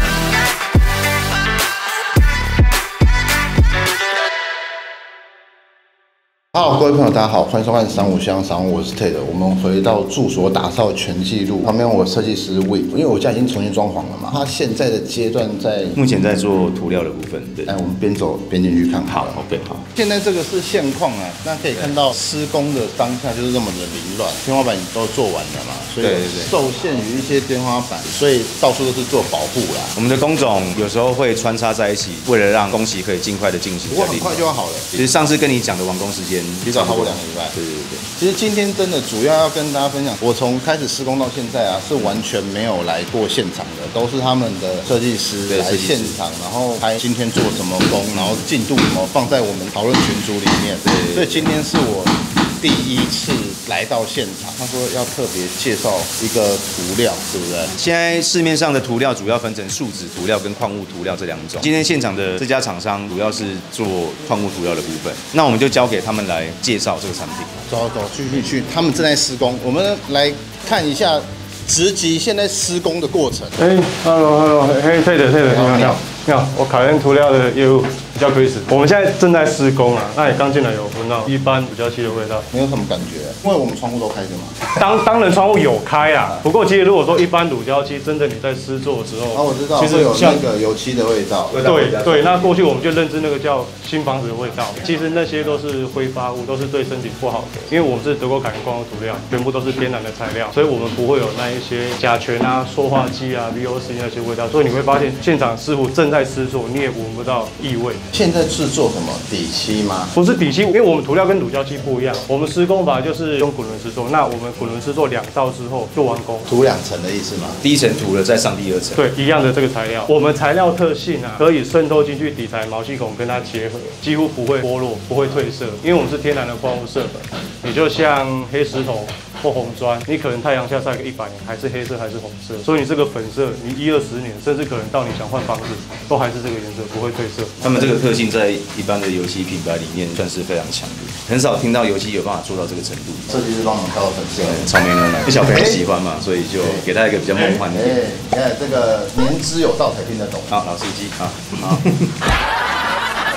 好，各位朋友，大家好，欢迎收看三五香赏我是 Ted，我们回到住所打造全记录，旁边我设计师 Win，因为我家已经重新装潢了嘛，他现在的阶段在，目前在做涂料的部分，对。哎，我们边走边进去看好了。，OK，好。现在这个是现况啊，那可以看到施工的当下就是这么的凌乱，天花板都做完了嘛，所以对对对受限于一些天花板，所以到处都是做保护啦。我们的工种有时候会穿插在一起，为了让工期可以尽快的进行。不过很快就要好了，其实上次跟你讲的完工时间，提早超过两个礼拜。对对对。其实今天真的主要要跟大家分享，我从开始施工到现在啊，是完全没有来过现场的，都是他们的设计师来现场，然后拍今天做什么工，然后进度什么放在我们讨论群组里面。对所以今天是我第一次来到现场，他说要特别介绍一个涂料，是不是？现在市面上的涂料主要分成树脂涂料跟矿物涂料这两种。今天现场的这家厂商主要是做矿物涂料的部分，那我们就交给他们来介绍这个产品。走走，去去去，他们正在施工，我们来看一下直击现在施工的过程。哎，hello，hello，嘿，退的，退的，你好，你好，你好，我考验涂料的业务叫 Chris，我们现在正在施工啊，那你刚进来有闻到一般乳胶漆的味道？没有什么感觉，因为我们窗户都开着嘛。当当然窗户有开啊，不过其实如果说一般乳胶漆，真的你在施作的时候，啊，我知道，其实有像那个油漆的味道。对对，那过去我们就认知那个叫新房子的味道，其实那些都是挥发物，都是对身体不好的。因为我们是德国凯恩矿物涂料，全部都是天然的材料，所以我们不会有那一些甲醛啊、塑化剂啊、VOC 那些味道。所以你会发现现场师傅正在施作，你也闻不到异味。现在是做什么底漆吗？不是底漆，因为我们涂料跟乳胶漆不一样，我们施工法就是用滚轮施作。那我们滚轮施作两道之后就完工。涂两层的意思吗？第一层涂了，再上第二层。对，一样的这个材料，我们材料特性啊，可以渗透进去底材毛细孔跟它结合，几乎不会剥落，不会褪色，因为我们是天然的矿物色粉。也就像黑石头或红砖，你可能太阳下晒个一百年，还是黑色还是红色，所以你这个粉色，你一二十年，甚至可能到你想换房子，都还是这个颜色，不会褪色。他们这个特性在一般的游戏品牌里面算是非常强的，很少听到油漆有办法做到这个程度。设计师帮我们挑的粉色。草莓牛奶，因为小朋友喜欢嘛，所以就给他一个比较梦幻的。哎，你看这个年资有道才听得懂。好，老司机啊，好。